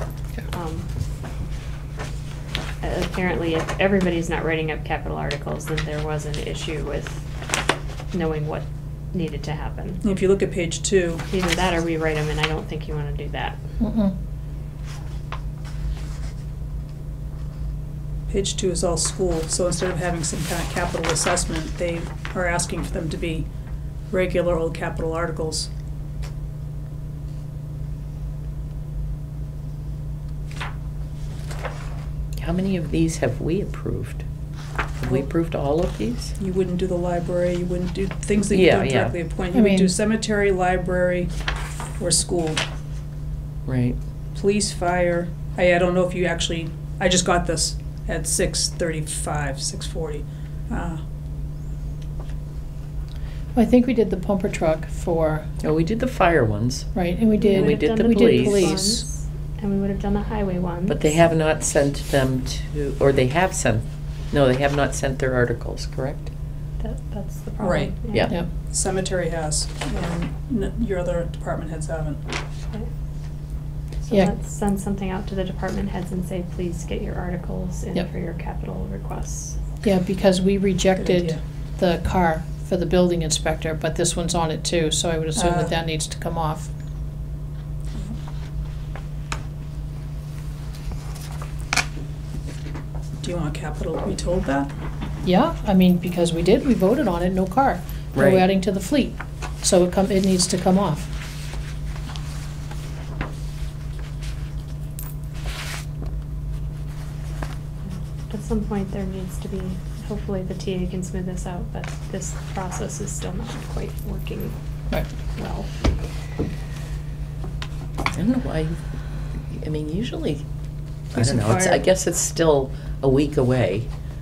um, apparently if everybody's not writing up capital articles, then there was an issue with knowing what needed to happen. If you look at page two, Either that or we write them, and I don't think you wanna do that. Mm-mm. page two is all school, so instead of having some kind of capital assessment, they are asking for them to be regular old capital articles. How many of these have we approved? Have we approved all of these? You wouldn't do the library, you wouldn't do things that you Yeah, don't yeah. directly appoint. I You would do mean- cemetery, library, or school. Right. Police, fire, I, I don't know if you actually, I just got this at six thirty-five, six forty. Uh, I think we did the pumper truck for, Oh, we did the fire ones, right, and we And we did, did would've the done police. ones, And we would've done the highway ones. but they have not sent them to, or they have sent, no, they have not sent their articles, correct? That, that's the problem. Right. Yeah. yeah. Cemetery has, and n- your other department heads haven't. Okay. So Yeah. let's send something out to the department heads and say, please get your articles in Yep. for your capital requests. Yeah, because we rejected idea. the car for the building inspector, but this one's on it too, so I would assume Ah. that that needs to come off. Do you want capital to be told that? Yeah, I mean, because we did, we voted on it, no car. Now Right. We're adding to the fleet, so it come, it needs to come off. At some point, there needs to be, hopefully the TA can smooth this out, but this process is still not quite working Right. well. I don't know why, I mean, usually, I There's don't some know, it's, I fire. guess it's still a week away.